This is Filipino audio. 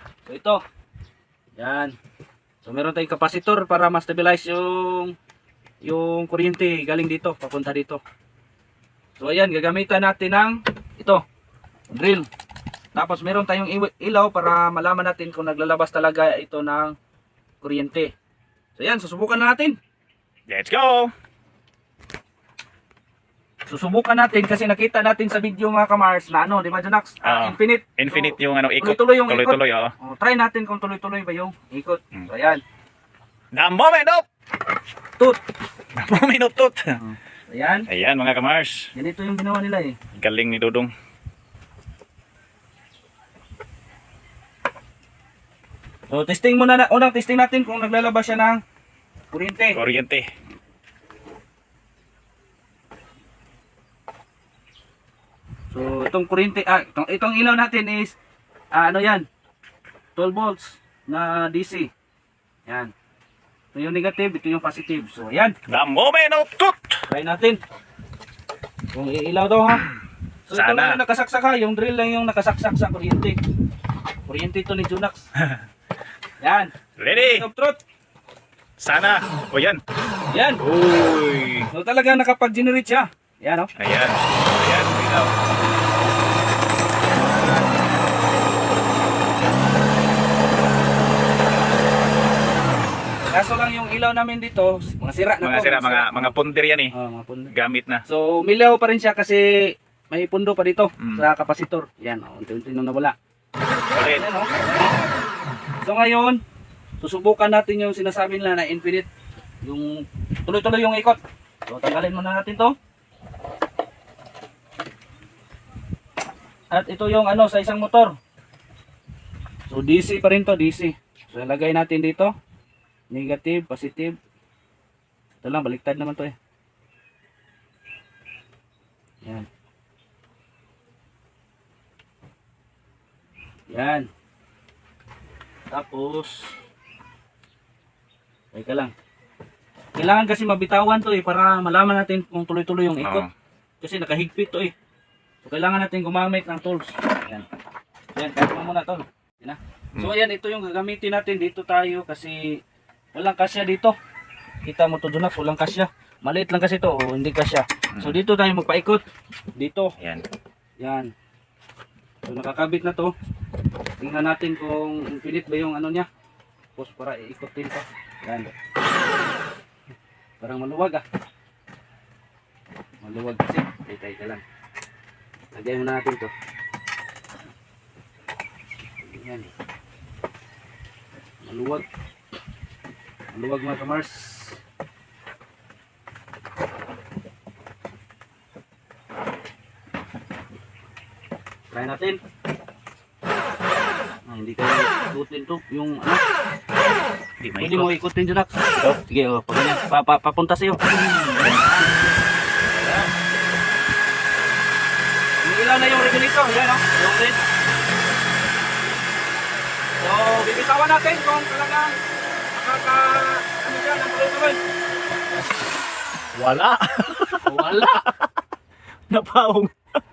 So, ito. Yan. So, meron tayong kapasitor para ma-stabilize yung yung kuryente galing dito, papunta dito. So, ayan, gagamitan natin ng ito, drill. Tapos, meron tayong ilaw para malaman natin kung naglalabas talaga ito ng kuryente. So, ayan, susubukan na natin. Let's go! Susubukan natin kasi nakita natin sa video mga kamars na ano, di ba Jonax? Ah, Ah, infinite. Infinite So, yung ano, ikot. tuloy-tuloy yung ikot. Tuloy-tuloy, oo. Oh, try natin kung tuloy-tuloy ba yung ikot. Hmm. So, ayan. The moment of! Tut. The moment of tut! Ayan. Ayan mga kamars. Ganito yung ginawa nila eh. Galing ni Dudong. So, testing muna na. Unang testing natin kung naglalabas siya ng kuryente. Kuryente. So, itong kuryente, ah, itong, itong ilaw natin is, ah, ano yan? 12 volts na DC. Yan. Ito yung negative, ito yung positive. So, ayan. The moment of tut! Try natin. Kung iilaw daw ha. So ito Sana. lang yung nakasaksak ha. Yung drill lang yung nakasaksak sa kuryente. Kuryente ito ni Junax. Yan. Ready? Top truth. Sana. O yan. Yan. Uy. So talaga nakapag-generate siya. Yan oh. Ayan. Ayan. Ikaw. Kaso lang yung ilaw namin dito, mga sira na Mga to. sira, mga, mga punter yan eh. Oh, mga pundo. Gamit na. So umilaw pa rin siya kasi may pundo pa dito Mm. sa kapasitor. Yan oh, unti-unti nang nawala. Yan, oh. So ngayon, susubukan natin yung sinasabi nila na infinite. Yung tuloy-tuloy yung ikot. So tanggalin muna natin to. At ito yung ano sa isang motor. So DC pa rin to, DC. So ilagay natin dito. Negative, positive. Ito lang, baliktad naman to eh. Yan. Yan. Tapos, Teka lang. Kailangan kasi mabitawan to eh para malaman natin kung tuloy-tuloy yung ikot. Oo. Kasi nakahigpit to eh. So kailangan natin gumamit ng tools. Yan. Yan, kahit mo muna tol. Yan na. So ayan, ito yung gagamitin natin dito tayo kasi walang kasya dito. Kita mo to Dunax, walang kasya. Maliit lang kasi to, o hindi kasya. So dito tayo magpaikot. Dito. Ayan. Yan. So nakakabit na to. Tingnan natin kung infinite ba yung ano niya. Tapos para iikotin to. Yan. Parang maluwag ah. Maluwag kasi. Tay ka lang. Lagyan muna natin to. Yan. Maluwag. Maluwag mga kamars. Try natin. Ah, hindi kayo ikutin to. Yung ano, Di pwede maikot. mo ikutin dyan, Nak. Sige, oh, pag ganyan, pa, pa, papunta sa'yo. Umiilaw na yung regulator, yan oh. Yung red. So, bibitawan natin kung talagang makaka, ano siya, ng tuloy-tuloy. Wala. Wala. Napaong.